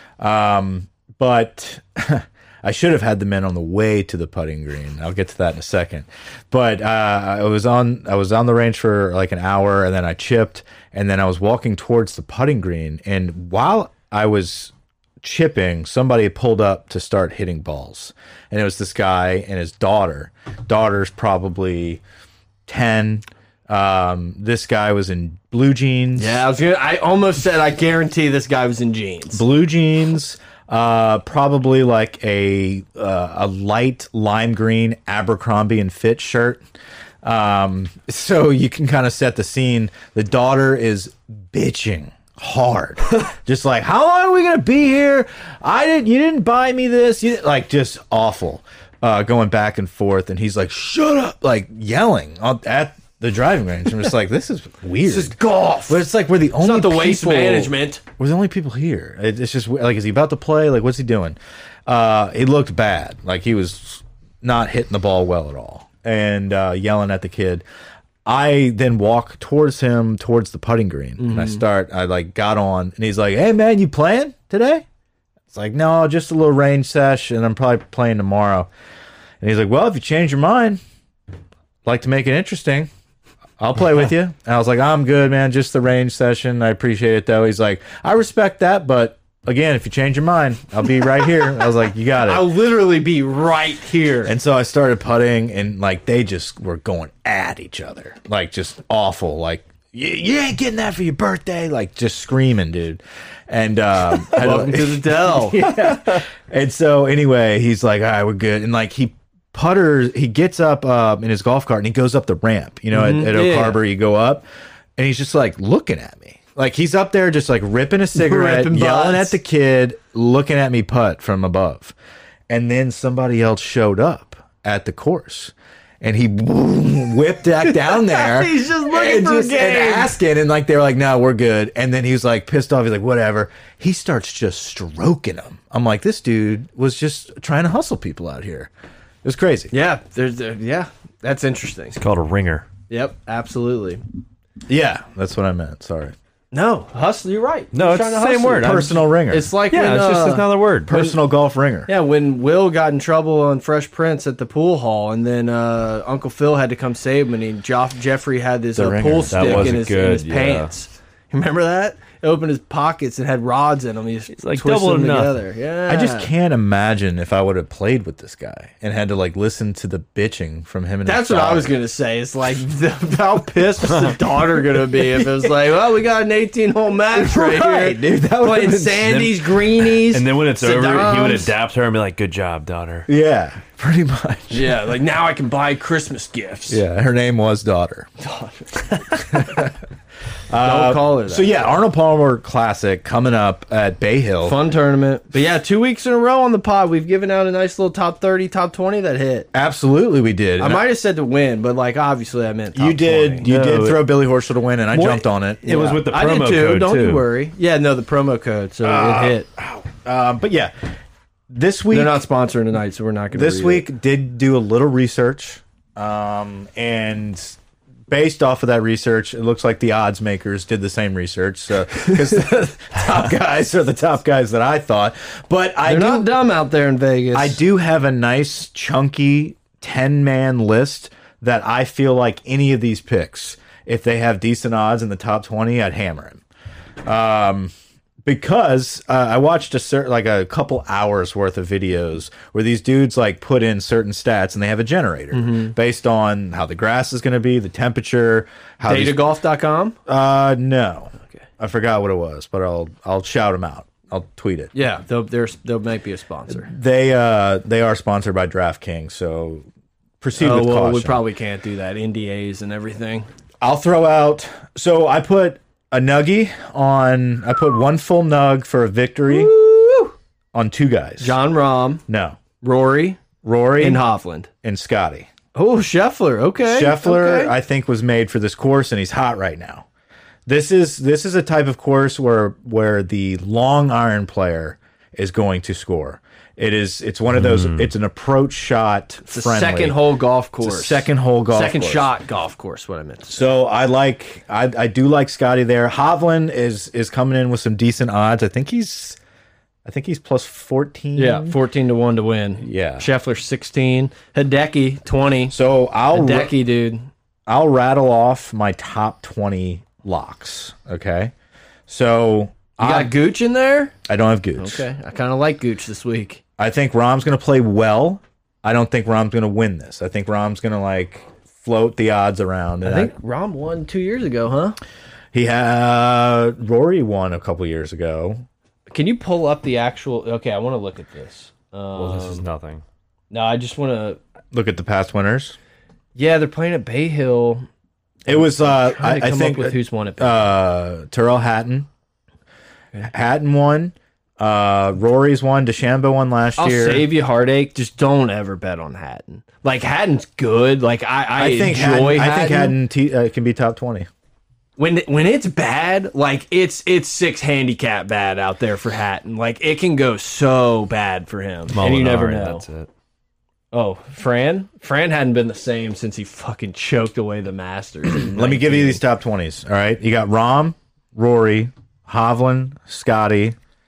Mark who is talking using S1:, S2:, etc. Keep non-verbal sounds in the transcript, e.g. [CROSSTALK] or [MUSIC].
S1: Um, but [LAUGHS] I should have had the men on the way to the putting green. I'll get to that in a second. But uh, I was on I was on the range for like an hour, and then I chipped, and then I was walking towards the putting green, and while I was chipping, somebody pulled up to start hitting balls, and it was this guy and his daughter. Daughter's probably ten. Um, this guy was in blue jeans
S2: Yeah, I was gonna. I almost said I guarantee this guy was in jeans.
S1: blue jeans, uh, probably like a uh, a light lime green Abercrombie and Fitch shirt. Um, so you can kind of set the scene. The daughter is bitching
S2: [LAUGHS]
S1: hard, just like how long are we gonna be here? I didn't. You didn't buy me this. You didn't-" like just awful. Uh, going back and forth, and he's like, "Shut up!" Like yelling on- at the driving range. I'm just like, "This is weird."
S2: [LAUGHS] This is golf.
S1: but it's like we're the only
S2: not the waste
S1: people-
S2: management.
S1: we're the only people here. It- It's just like, is he about to play? Like, what's he doing? Uh, he looked bad. Like he was not hitting the ball well at all, and uh, yelling at the kid. I then walk towards him, towards the putting green, and I start. I like got on, and he's like, "Hey man, you playing today?" It's like, "No, just a little range sesh, and I'm probably playing tomorrow." And he's like, "Well, if you change your mind, like to make it interesting." I'll play with you. And I was like, I'm good, man. Just the range session. I appreciate it, though. He's like, I respect that, but again, if you change your mind, I'll be right here. I was like, you got it.
S2: I'll literally be right here.
S1: And so I started putting, and like they just were going at each other, like just awful, like you, you ain't getting that for your birthday, like just screaming, dude. And um,
S2: [LAUGHS]
S1: I
S2: Welcome to the
S1: [LAUGHS]
S2: Dell.
S1: and so anyway, he's like, all right, we're good. And like he putters, he gets up um, in his golf cart and he goes up the ramp. You know, at, at Oak
S2: Mm-hmm. Yeah.
S1: Harbor, you go up, and he's just like looking at me. Like he's up there just like ripping a cigarette,
S2: [LAUGHS] Ripping
S1: yelling
S2: butts.
S1: at the kid, looking at me putt from above. And then somebody else showed up at the course. And he [LAUGHS] whipped back down there.
S2: [LAUGHS] He's just looking
S1: and
S2: for a game.
S1: And asking, and like they were like, "No, we're good." And then he's like pissed off. He's like, "Whatever." He starts just stroking him. I'm like, this dude was just trying to hustle people out here. It was crazy.
S2: yeah, there's there- yeah. That's interesting.
S3: It's called a ringer.
S2: Yep, absolutely.
S1: Yeah, that's what I meant. Sorry.
S2: No, hustle. You're right.
S3: No,
S2: He's
S3: it's
S2: trying
S3: the
S2: to
S3: same
S2: hustle.
S3: word. I'm-
S1: Personal ringer.
S2: It's like
S3: yeah,
S2: when,
S3: it's just
S2: uh,
S3: another word.
S1: personal golf ringer.
S2: Yeah, when Will got in trouble on Fresh Prince at the pool hall, and then uh, Uncle Phil had to come save him, and he, Joff, Jeffrey had this uh,
S1: ringer.
S2: pool
S1: That
S2: stick in
S3: wasn't
S2: his, in
S3: good,
S2: his
S3: yeah.
S2: pants. Remember that? It opened his pockets and had rods in them. He just
S3: like
S2: twisted
S3: double or
S2: them
S3: nothing.
S2: together. Yeah,
S1: I just can't imagine if I would have played with this guy and had to like listen to the bitching from him. And his
S2: That's what I
S1: dog.
S2: was gonna say. It's like [LAUGHS] the, how pissed is the daughter gonna be if it
S1: [LAUGHS]
S2: was like, well, we got an 18 hole match right,
S1: Right,
S2: here,
S1: dude, that would've
S2: playing
S1: been-
S2: Sandy's greenies,
S3: And then when it's over, he would
S2: Saddams.
S3: adapt her and be like, "Good job, daughter."
S1: Yeah, pretty much.
S2: Yeah, like now I can buy Christmas gifts.
S1: Yeah, her name was daughter.
S3: Uh,
S2: Don't call it. That.
S1: So yeah, Arnold Palmer Classic coming up at Bay Hill.
S2: Fun tournament. But yeah, two weeks in a row on the pod, we've given out a nice little top 30, top 20 that hit.
S1: Absolutely, we did.
S2: I
S1: And
S2: might have said to win, but like obviously I meant top
S1: You did.
S2: 20.
S1: You
S3: No,
S1: did
S3: it-
S1: throw Billy Horschel to win, and I
S3: Well,
S1: jumped on it.
S3: It was with the promo
S2: I did too.
S3: code
S2: Don't
S3: too.
S2: you worry. Yeah, no, the promo code, so
S1: Ah.
S2: it hit.
S1: Um, but yeah, this week,
S2: They're not sponsoring tonight, so we're not going to.
S1: this week did do a little research, um, and based off of that research, it looks like the odds makers did the same research. So because the top guys are the top guys that I thought, but I
S2: they're
S1: do
S2: not dumb out there in Vegas.
S1: I do have a nice chunky 10 man list that I feel like any of these picks, if they have decent odds in the top 20, I'd hammer him. Um, because uh, I watched a certain, like a couple hours worth of videos where these dudes like put in certain stats and they have a generator based on how the grass is going to be, the temperature, how these
S2: Datagolf.com.
S1: uh, no, okay. I forgot what it was, but I'll I'll shout them out. I'll tweet it.
S2: Yeah, they'll they're, they'll make be a sponsor.
S1: They uh they are sponsored by DraftKings, so proceed
S2: Oh
S1: with
S2: well,
S1: caution.
S2: we probably can't do that. NDAs and everything.
S1: I'll throw out. So I put a nuggie on. I put one full nug for a victory on two guys.
S2: John Rahm,
S1: no,
S2: Rory,
S1: Rory
S2: and
S1: and,
S2: Hovland.
S1: Scotty.
S2: Oh, Scheffler. Okay,
S1: Scheffler,
S2: okay.
S1: I think, was made for this course, and he's hot right now. This is this is a type of course where where the long iron player is going to score. It is it's one of those. It's an approach shot.
S2: Hmm. the
S1: friendly.
S2: second hole golf course.
S1: It's a second hole golf.
S2: second
S1: course.
S2: shot golf course. What I meant. To say.
S1: So I like I, I do like Scotty there. Hovland is is coming in with some decent odds. I think he's I think he's plus fourteen.
S2: Yeah, fourteen to one to win.
S1: Mm-hmm. Yeah.
S2: Scheffler sixteen, Hideki twenty.
S1: So I'll ra-
S2: Hideki, dude.
S1: I'll rattle off my top twenty locks. Okay. So
S2: You
S1: I,
S2: got Gooch in there.
S1: I don't have Gooch.
S2: Okay, I kind of like Gooch this week.
S1: I think Rom's gonna play well. I don't think Rom's gonna win this. I think Rom's gonna like float the odds around. And
S2: I think Rom won two years ago, huh?
S1: he had Rory won a couple years ago.
S2: Can you pull up the actual? Okay, I want to look at this. Um,
S3: Well, this is nothing.
S2: No, I just want to.
S1: Look at the past winners.
S2: Yeah, they're playing at Bay Hill.
S1: It was uh, I,
S2: I,
S1: I
S2: come
S1: think
S2: up with who's won at Bay
S1: uh, Terrell Hatton. Hatton won. Uh, Rory's won. DeChambeau won last
S2: I'll
S1: year.
S2: save you heartache. Just don't ever bet on Hatton. Like Hatton's good. Like I, I,
S1: I think Hatton,
S2: enjoy Hatton.
S1: I think Hatton t uh, can be top twenty.
S2: When when it's bad, like it's it's six handicap bad out there for Hatton. Like it can go so bad for him, and you never
S3: Molinari,
S2: know.
S3: That's it.
S2: Oh, Fran? Fran hadn't been the same since he fucking choked away the
S1: [CLEARS THROAT]
S2: Masters.
S1: Let me give you these top 20s. All right. You got Rom, Rory, Hovland, Scotty,